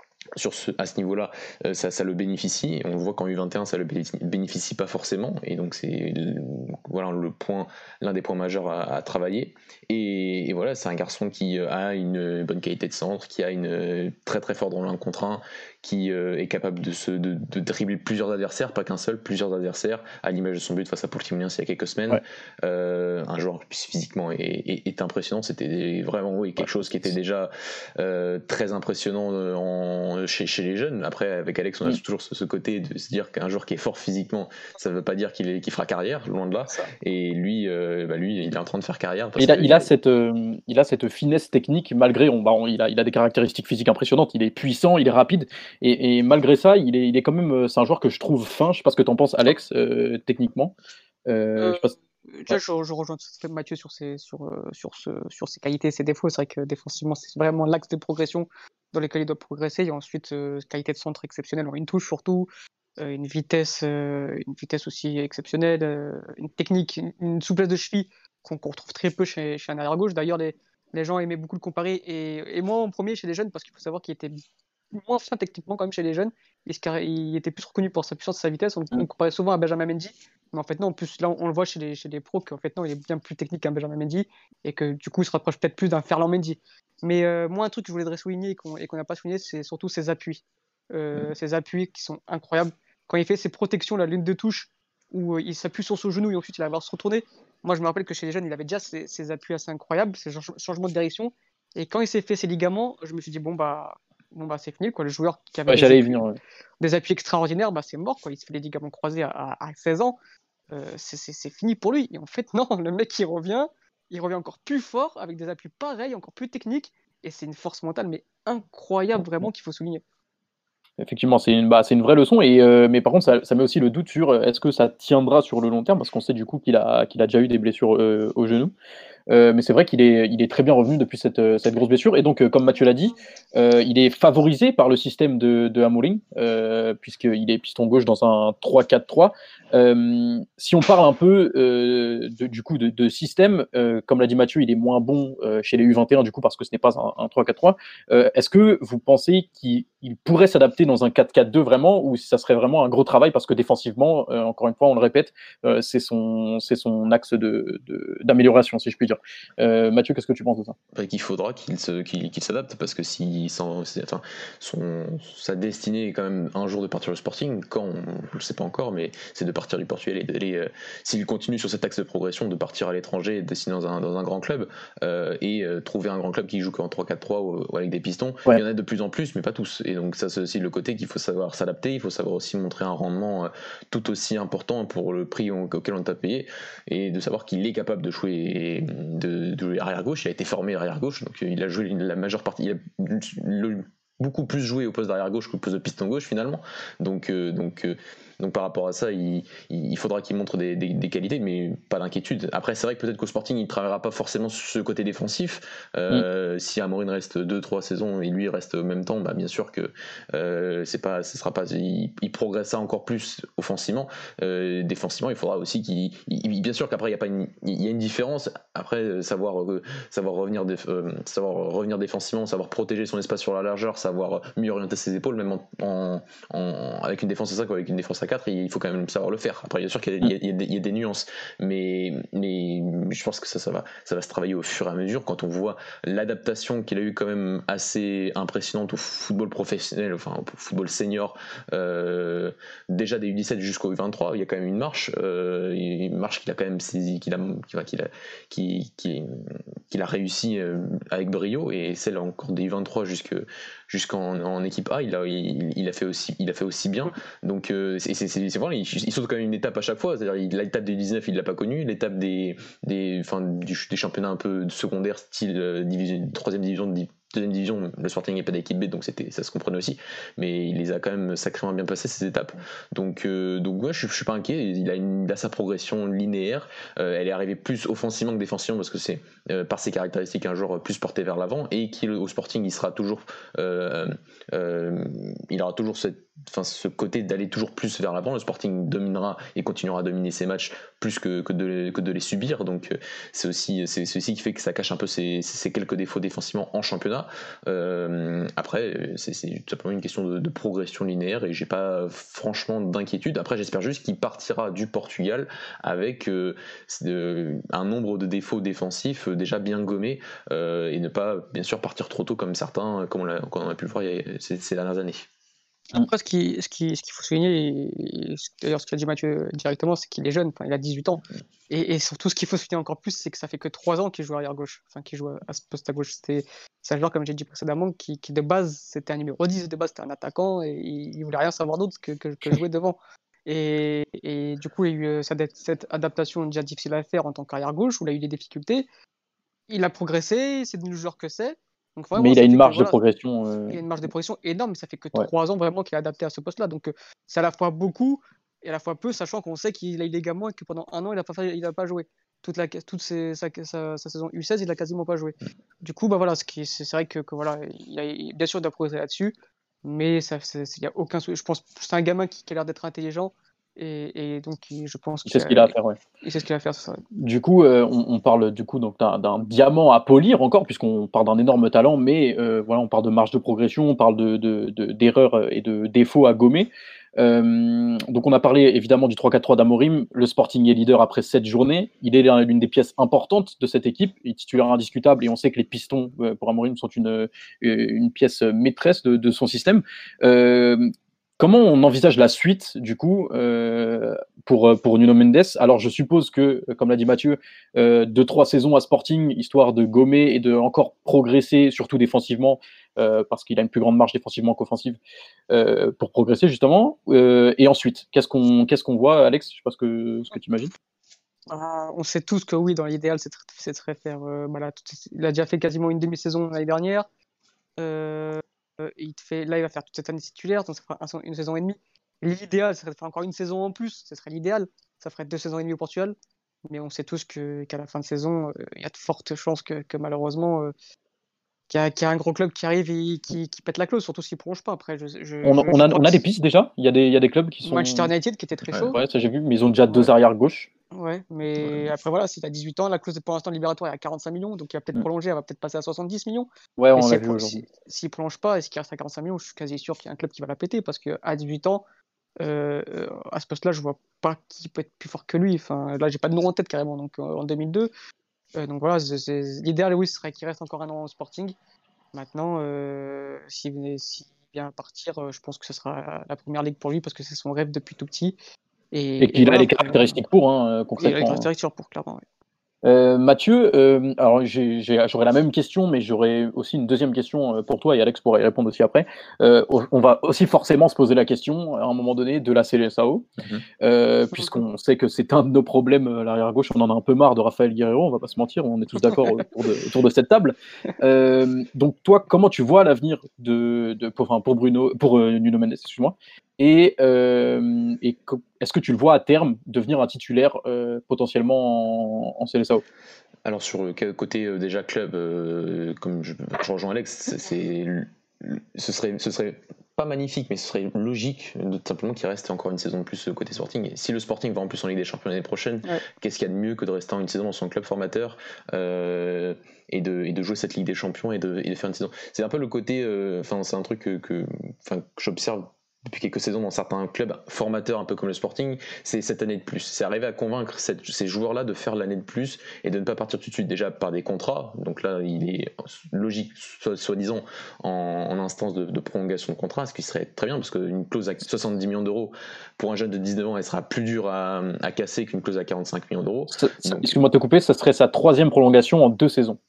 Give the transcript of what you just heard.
sur ce, à ce niveau-là, euh, ça, ça, le bénéficie. On voit qu'en U21, ça le bénéficie pas forcément, et donc c'est voilà le point, l'un des points majeurs à, travailler. Et, voilà, c'est un garçon qui a une bonne qualité de centre, qui a une très très fort dans l'un contre un, qui euh, est capable de, se, de, de, dribbler plusieurs adversaires, pas qu'un seul, plusieurs adversaires, à l'image de son but face à Portimonense il y a quelques semaines. Euh, un joueur qui physiquement est, est, impressionnant, c'était vraiment oui, quelque chose qui était déjà euh, très impressionnant en, chez, chez, les jeunes. Après, avec Alex, on a mm. toujours ce, côté de se dire qu'un joueur qui est fort physiquement, ça ne veut pas dire qu'il fera carrière, loin de là. Et lui, bah lui, il est en train de faire carrière. il, a, il, a cette, il a cette finesse technique, malgré, on, bah, il, a, il a des caractéristiques physiques impressionnantes, il est puissant, il est rapide. Et, malgré ça, il est, il est quand même, euh, c'est un joueur que je trouve fin. Je sais pas ce que tu en penses, Alex, euh, techniquement. Euh, je, je, rejoins Mathieu sur ses, sur, sur, ce, sur ses qualités et ses défauts. C'est vrai que défensivement, c'est vraiment l'axe de progression dans lequel il doit progresser. Et ensuite, qualité de centre exceptionnelle une touche surtout, une vitesse, une vitesse aussi exceptionnelle, une technique, une, souplesse de cheville qu'on retrouve très peu chez, un arrière gauche. D'ailleurs, les, les gens aimaient beaucoup le comparer et, et moi en premier chez les jeunes parce qu'il faut savoir qu'il était moins fin techniquement quand même chez les jeunes. Il, était plus reconnu pour sa puissance et sa vitesse. On, mm. comparait souvent à Benjamin Mendy. Mais en fait, non, en plus, là, on le voit chez les, chez les pros qu'en fait, non, il est bien plus technique qu'un Benjamin Mendy et que du coup, il se rapproche peut-être plus d'un Ferland Mendy. Mais euh, moi, un truc que je voudrais souligner et qu'on n'a pas souligné, c'est surtout ses appuis. Euh. Ses appuis qui sont incroyables. Quand il fait ses protections, la lune de touche, où euh, il s'appuie sur son genou et ensuite il va se retourner. Moi, je me rappelle que chez les jeunes, il avait déjà ses, ses appuis assez incroyables, ses changements de direction. Et quand il s'est fait ses ligaments, je me suis dit, bon, bah, bon bah c'est fini quoi. Le joueur qui avait des, appuis, extraordinaires, bah c'est mort quoi. Il se fait les ligaments croisés à, 16 ans, euh, c'est fini pour lui. Et en fait non, le mec il revient, il revient encore plus fort avec des appuis pareils, encore plus techniques, et c'est une force mentale mais incroyable vraiment qu'il faut souligner. Effectivement, c'est une, bah, une vraie leçon, et, euh, mais par contre, ça, ça, met aussi le doute sur euh, est-ce que ça tiendra sur le long terme, parce qu'on sait du coup qu'il a, qu'il a déjà eu des blessures au genou. Euh, mais c'est vrai qu'il est, très bien revenu depuis cette, euh, grosse blessure. Et donc, euh, comme Mathieu l'a dit, il est favorisé par le système de, de puisqu'il est piston gauche dans un 3-4-3. si on parle un peu de, du coup de, système, comme l'a dit Mathieu, il est moins bon chez les U21 du coup parce que ce n'est pas un, 3-4-3. Est-ce que vous pensez qu'il pourrait s'adapter dans un 4-4-2 vraiment, ou si ça serait vraiment un gros travail? Parce que défensivement, encore une fois, on le répète, c'est son axe d'amélioration, si je puis dire. Euh, Mathieu, qu'est-ce que tu penses de ça? Bah, Qu'il faudra qu'il s'adapte parce que si, enfin, son, sa destinée est quand même un jour de partir au Sporting, quand on ne le sait pas encore, mais c'est de partir du Portugal et d'aller, euh, s'il continue sur cet axe de progression, de partir à l'étranger, de dessiner dans un, dans un grand club euh, et trouver un grand club qui joue qu'en 3-4-3 ou, avec des pistons. Il y en a de plus en plus, mais pas tous. Et donc ça c'est aussi le côté qu'il faut savoir s'adapter, il faut savoir aussi montrer un rendement tout aussi important pour le prix auquel on t'a payé et de savoir qu'il est capable de jouer de, jouer arrière gauche. Il a été formé arrière gauche, donc euh, il a joué la majeure partie. Il a beaucoup plus joué au poste d'arrière gauche qu'au poste de piston gauche finalement. Donc, euh, donc euh, donc par rapport à ça, il, il faudra qu'il montre des, des, qualités, mais pas d'inquiétude. Après, c'est vrai que peut-être qu'au Sporting, il ne travaillera pas forcément sur ce côté défensif. Euh, mm. Si Amorin reste 2-3 saisons et lui reste au même temps, bah, bien sûr que euh, c'est pas, ce sera pas, il, il progressera encore plus offensivement. Euh, défensivement, il faudra aussi qu'il, bien sûr qu'après il y a pas une, il y a une différence. Après, savoir, savoir revenir, savoir revenir défensivement, savoir protéger son espace sur la largeur, savoir mieux orienter ses épaules, même en, en, avec une défense à 5 ou avec une défense à 4, il faut quand même savoir le faire. Après, bien sûr qu'il y, a des nuances, mais, mais je pense que ça, ça, va, ça va se travailler au fur et à mesure quand on voit l'adaptation qu'il a eu quand même assez impressionnante au football professionnel, enfin au football senior, euh, déjà des U17 jusqu'au U23, il y a quand même une marche, euh, une marche qu'il a quand même saisi, qu'il a, qu'il a, qu'il a réussi euh, avec brio, et celle encore des U23 jusque jusqu'en en équipe A, il a, il, a fait aussi, il a fait aussi bien. Donc euh, c'est vrai, il, saute quand même une étape à chaque fois. C'est-à-dire l'étape des 19, il l'a pas connue. L'étape des, des, championnats un peu secondaires, style euh, division, troisième division de deuxième division, le Sporting n'est pas d'équipe B, donc c'était, ça se comprenait aussi. Mais il les a quand même sacrément bien passé ces étapes. Donc, euh, donc ouais, je, suis pas inquiet. Il a, sa progression linéaire. Euh, elle est arrivée plus offensivement que défensivement parce que c'est euh, par ses caractéristiques un joueur plus porté vers l'avant et qu'au Sporting il sera toujours, il aura toujours cette ce côté d'aller toujours plus vers l'avant. Le Sporting dominera et continuera à dominer ses matchs plus que, de, les subir. Donc c'est aussi, c'est, qui fait que ça cache un peu ces, quelques défauts défensivement en championnat. Euh, après, c'est, tout simplement une question de, progression linéaire et j'ai pas franchement d'inquiétude. Après, j'espère juste qu'il partira du Portugal avec euh, un nombre de défauts défensifs déjà bien gommés et ne pas bien sûr partir trop tôt comme certains, comme on a, comme on a pu le voir ces dernières années. Après, ce qu'il ce qui, ce qu'il faut souligner, d'ailleurs ce qu'a dit Mathieu directement, c'est qu'il est jeune, enfin, il a 18 ans. Et, et surtout, ce qu'il faut souligner encore plus, c'est que ça fait que 3 ans qu'il joue arrière gauche, enfin qu'il joue à ce poste à gauche. C'est un joueur, comme j'ai dit précédemment, qui, qui de base c'était un numéro 10, de base c'était un attaquant, et il, voulait rien savoir d'autre que, que, que, jouer devant. Et, et, du coup, il y a eu euh, cette, cette adaptation déjà difficile à faire en tant qu'arrière gauche, où il a eu des difficultés. Il a progressé, c'est devenu le joueur que c'est mais il a une marge de progression. Euh, il a une marge de progression énorme, mais ça fait que trois ans vraiment qu'il est adapté à ce poste-là. Donc euh, c'est à la fois beaucoup et à la fois peu, sachant qu'on sait qu'il a eu des gamins et que pendant un an, il n'a pas, il a pas joué. Toute, la, toute sa, sa, saison U16, il n'a quasiment pas joué. Du coup, bah voilà, c'est vrai que, que, voilà, il a, bien sûr, il doit progresser là-dessus, mais il n'y a aucun Je pense c'est un gamin qui, qui a l'air d'être intelligent et, donc, je pense que c'est ce qu'il a à faire. Ouais. C'est ce qu'il a à faire. Ça. Du coup, euh, on, parle du coup donc d'un diamant à polir encore, puisqu'on parle d'un énorme talent, mais euh, voilà, on parle de marge de progression, on parle d'erreurs de, de, et de défauts à gommer. Euh, donc, on a parlé évidemment du 3-4-3 d'Amorim. Le Sporting est leader après cette journée. Il est l'une des pièces importantes de cette équipe. Il est titulaire indiscutable et on sait que les pistons pour Amorim sont une, une pièce maîtresse de, de son système. Comment on envisage la suite, du coup, euh, pour, euh, pour Nuno Mendes? Alors, je suppose que, comme l'a dit Mathieu, euh, deux, trois saisons à Sporting, histoire de gommer et de encore progresser, surtout défensivement, euh, parce qu'il a une plus grande marge défensivement qu'offensive, pour progresser, justement. et ensuite, qu'est-ce qu'on qu'est-ce voit, Alex? Je sais pas ce que, ce que tu imagines. Ah, on sait tous que oui, dans l'idéal, c'est très, faire. voilà, il a déjà fait quasiment une demi-saison l'année dernière. Euh, il te fait, là, il va faire toute cette année titulaire, donc ça fera une saison et demie. L'idéal, ça serait de faire encore une saison en plus, ce serait l'idéal. Ça ferait deux saisons et demie au Portugal. Mais on sait tous qu'à la fin de saison, euh, il y a de fortes chances que, malheureusement, euh, qu'il y, a un gros club qui arrive et qui, pète la clause, surtout s'il ne prolonge pas. Après, on, a, on, a, des pistes déjà il y, a des, il y a des clubs qui sont. Manchester United qui était très chaud. Ouais, ça j'ai vu, mais ils ont déjà deux arrières gauche. Ouais, mais après voilà, si tu as 18 ans, la clause pour l'instant libératoire est à 45 millions, donc il va peut-être mm. prolonger, elle va peut-être passer à 70 millions. Ouais, on l'a vu aujourd'hui. S'il plonge pas et qu'il reste à 45 millions, je suis quasi sûr qu'il y a un club qui va la péter parce qu'à 18 ans, euh, à ce poste-là, je vois pas qui peut être plus fort que lui. Enfin, là, j'ai pas de nom en tête carrément, donc en 2002. Euh, donc voilà, l'idéal, oui, ce serait qu'il reste encore un an au Sporting. Maintenant, euh, s'il si vient partir, je pense que ce sera la première ligue pour lui parce que c'est son rêve depuis tout petit. Et, qu'il a les caractéristiques pour, hein, concrètement. Il a les hein. caractéristiques pour, clairement. Euh, Mathieu, euh, alors j'aurais la même question, mais j'aurais aussi une deuxième question euh, pour toi et Alex pourra y répondre aussi après. on va aussi forcément se poser la question à un moment donné de la CLSAO, mhm. puisqu'on sait que c'est un de nos problèmes à l'arrière gauche. On en a un peu marre de Raphaël Guerrero, on va pas se mentir, on est tous d'accord autour, de, cette table. donc toi, comment tu vois l'avenir de, pour, pour, Bruno, pour Nuno Mendes, excuse-moi, Et, est-ce que tu le vois à terme devenir un titulaire potentiellement en, en CLSAO alors sur le côté déjà club, comme je, je, rejoins Alex, c'est ce serait ce serait pas magnifique, mais ce serait logique de, simplement qu'il reste encore une saison de plus côté Sporting. Et si le Sporting va en plus en Ligue des Champions l'année prochaine, qu'est-ce qu'il y a de mieux que de rester en une saison dans son club formateur euh, et, de, et, de, jouer cette Ligue des Champions et de, et de faire une saison? C'est un peu le côté, euh, enfin c'est un truc que, que, que j'observe depuis quelques saisons dans certains clubs formateurs un peu comme le Sporting, c'est cette année de plus. C'est arriver à convaincre ces joueurs-là de faire l'année de plus et de ne pas partir tout de suite déjà par des contrats. Donc là, il est logique, soi-disant, en, instance de, prolongation de contrat, ce qui serait très bien parce qu'une clause à 70 millions d'euros pour un jeune de 19 ans, elle sera plus dure à, casser qu'une clause à 45 millions d'euros. Excuse-moi de te couper, ça serait sa troisième prolongation en deux saisons.